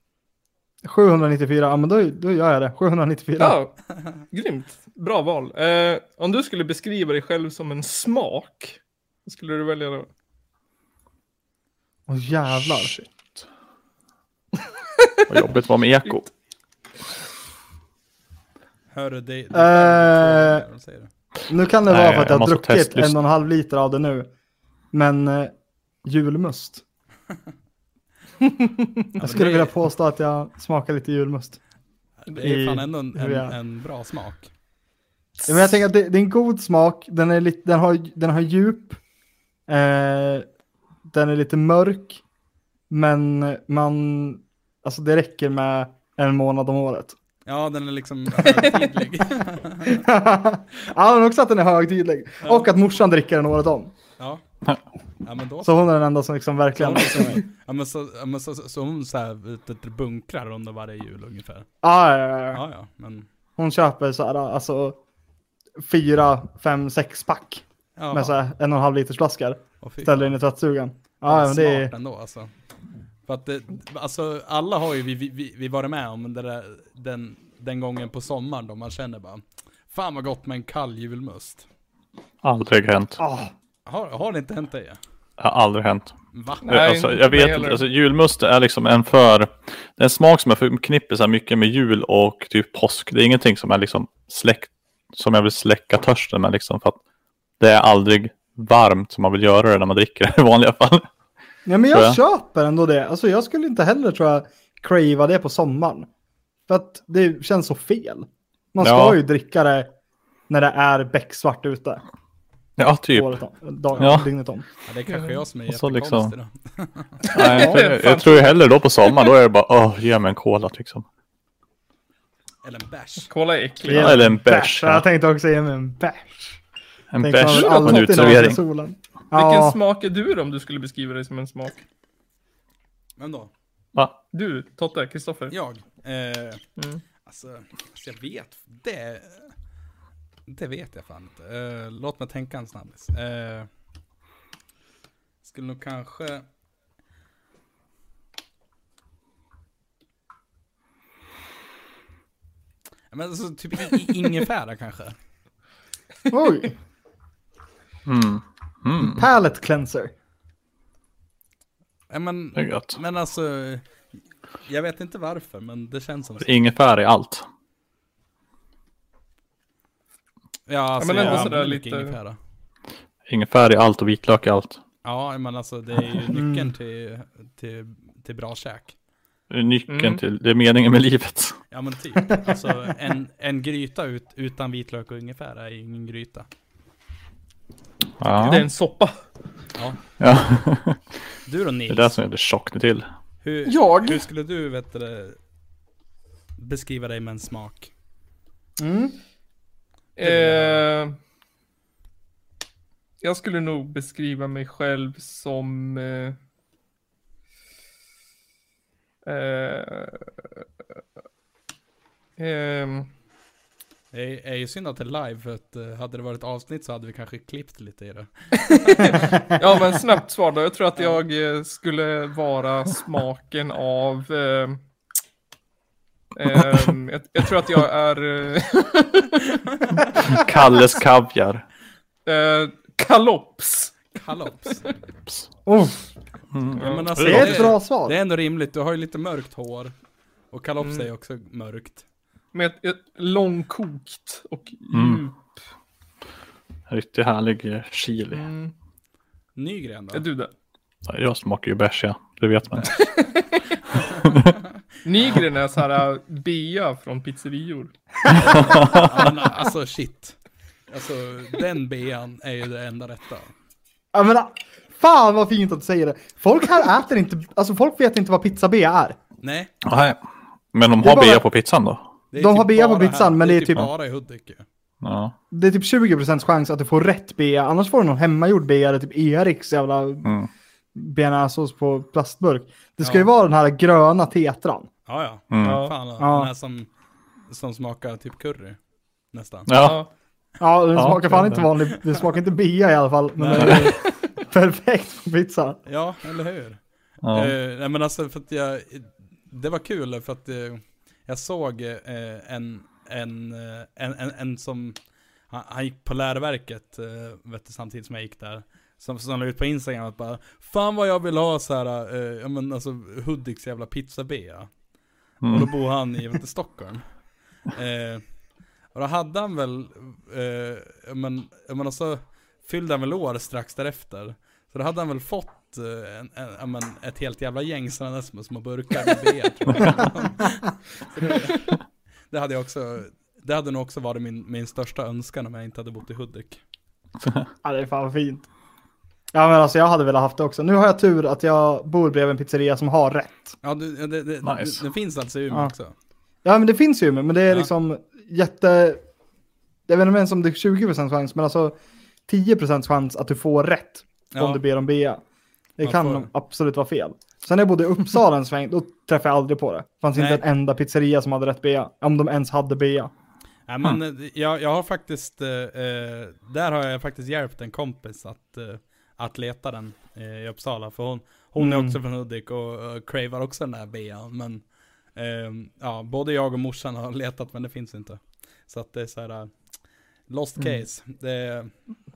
794, ja men då, då gör jag det. 794. Ja, grymt. Bra val. Eh, om du skulle beskriva dig själv som en smak, vad skulle du välja då? Åh jävlar. Shit. Vad jobbigt vara med eko. Hör du det? Eh, du? Nu kan det Nej, vara för att jag har druckit en och en halv liter av det nu. Men eh, julmust. Jag skulle vilja påstå att jag smakar lite julmust. Det är fan ändå en, en, en bra smak. Ja, Men jag tänker att det, det är en god smak, den, är lite, den, har, den har djup, eh, den är lite mörk, men man, alltså det räcker med en månad om året. Ja, den är liksom högtidlig. ja, men också att den är högtidlig. Och att morsan dricker den året om. ja. Ja, men då Så hon är den enda som liksom verkligen... Ja, men så, ja, men så, så, så hon så här, bunkrar under varje jul ungefär. Ja, ja, ja, ja. Ja, ja, men. Hon köper så här, alltså fyra, fem, sex pack Ja, med så här en och en halv liters flaskor. Ställer in i tvättstugan. Ja, men det är... Smart ändå alltså. För att det, alltså alla har ju vi, vi, vi, varit med om det där, den, den gången på sommaren då man känner bara Fan vad gott med en kall julmust. Aldrig hänt. Ah, Har, har det inte hänt dig? Det har aldrig hänt. Va? Nej, alltså, jag vet inte, alltså, julmust är liksom en för... Det är en smak som jag förknippar så här mycket med jul och typ påsk. Det är ingenting som är liksom släck, som jag vill släcka törsten med liksom. För att det är aldrig varmt som man vill göra det när man dricker det i vanliga fall. Ja, men jag jag. köper ändå det. Alltså jag skulle inte heller tror jag crava det på sommaren. För att det känns så fel. Man ska Ja. ju dricka det när det är becksvart ute. Ja, typ. Året om, dag, Ja. dygnet om. Ja, det är kanske jag som är Och så jättekonstig liksom- då. Nej, Ja, jag, jag tror ju hellre då på sommaren, då är det bara åh, ge mig en cola liksom. Eller en bärs. Kolla är äcklig. Ja, eller en bärs. Jag Ja. tänkte också ge mig en bärs. En bärs på en solen. Vilken Ja, smak är du då om du skulle beskriva dig som en smak? Vem då? Va? Du, Totte, Kristoffer. Jag? Eh, Mm. alltså, alltså, jag vet. Det, det vet jag fan inte. Eh, låt mig tänka en snabbis. Eh, skulle nog kanske... Men alltså, typ ingefära kanske. oj. Mm. Mm. Palette cleanser. Ja, men, Det är gött. men alltså, jag vet inte varför, men det känns som så. Ingefära i allt. Ja, alltså, men jag ändå använder sådär lite- ingefära. Ingefära i allt och vitlök i allt. Ja, men alltså det är ju Mm. nyckeln till, till, till bra käk. Det är nyckeln Mm. till, det är meningen med livet. Ja men typ. Alltså en, en gryta ut, utan vitlök och ingefära är ju ingen gryta. Ja, Det är en soppa. Ja. ja. Du då det Nils? är det som gör det tjocknar till. hur, Jag? hur skulle du vet det, beskriva dig med en smak? Mm. Eh, jag skulle nog beskriva mig själv som... Eh, eh, ehm, Det är ju synd att det är live, för att eh, hade det varit avsnitt så hade vi kanske klippt lite i det. ja men snabbt svar då. Jag tror att jag eh, skulle vara smaken av... Eh, ehm, jag, jag tror att jag är... Eh, Kalles kaviar. eh, kalops. Kalops. Oh, Mm. Ja, men alltså, det är ett bra svar. Det är ändå rimligt, du har ju lite mörkt hår. Och kalops Mm. är också mörkt. Med ett, ett långkokt och Mm. djup. Riktigt härlig eh, chili. Mm. Nygren då? Är du det? Ja, Jag smakar ju bärs ja, det vet man. Nygren är så här äh, bea från pizzerior. Alltså shit. Alltså den bean är ju det enda rätta. Jag menar, fan vad fint att du säger det. Folk här äter inte, alltså folk vet inte vad pizza B är. Nej. Nej. Men de Det är har bara- bea på pizzan då? det är De har bea på pizzan, här- men det är typ- bara i Hudik. Ja. Det är typ 20% chans att du får rätt B, annars får du någon hemmagjord B eller typ Eriks jävla Mm. bearnaisesås på plastburk. Det ska Ja. ju vara den här gröna tetran. Ja, ja. Mm. Ja. Fan, Ja. den här som, som smakar typ curry. Nästan. Ja. Ja, den Ja, smakar fan inte vanlig, det smakar inte bea i alla fall. Men Nej. det är perfekt på pizza. Ja, eller hur? Ja. Nej men alltså för att jag, det var kul för att eh, jag såg eh, en, en, en, en, en som, han, han gick på läroverket vet du, samtidigt som jag gick där. Som, som la ut på Instagram att bara, fan vad jag vill ha så här, ja men alltså Hudiks jävla pizzabea. Och då Mm. bor han i vet Stockholm. Eh, och då hade han väl, eh, men, men alltså, fyllde han väl år strax därefter. Så då hade han väl fått eh, en, en, men, ett helt jävla gäng sådana där små, små burkar med beer tror jag. Så det, det hade jag också, det hade nog också varit min, min största önskan om jag inte hade bott i Hudik. Ja, det är fan fint. Ja, men alltså jag hade velat haft det också. Nu har jag tur att jag bor bredvid en pizzeria som har rätt. Ja, det, det, det, Nice. det, det finns alltså i Umeå Ja. också. Ja, men det finns ju, men det är Ja. liksom jätte... Jag vet inte ens om det är 20% chans, men alltså 10% chans att du får rätt om Ja. du ber om bea. Det Man kan får- absolut vara fel. Sen när jag bodde i Uppsala en sväng, då träffade jag aldrig på det. Det fanns Nej. inte en enda pizzeria som hade rätt bea. Om de ens hade bea. Ja, men eh, jag, jag har faktiskt, eh, eh, där har jag faktiskt hjälpt en kompis att, eh, att leta den eh, i Uppsala. För hon, hon är Mm. också från Hudik och uh, cravar också den där bean. Men ehm, ja, både jag och morsan har letat men det finns inte. Så att det är så här uh, lost Mm. case. Det,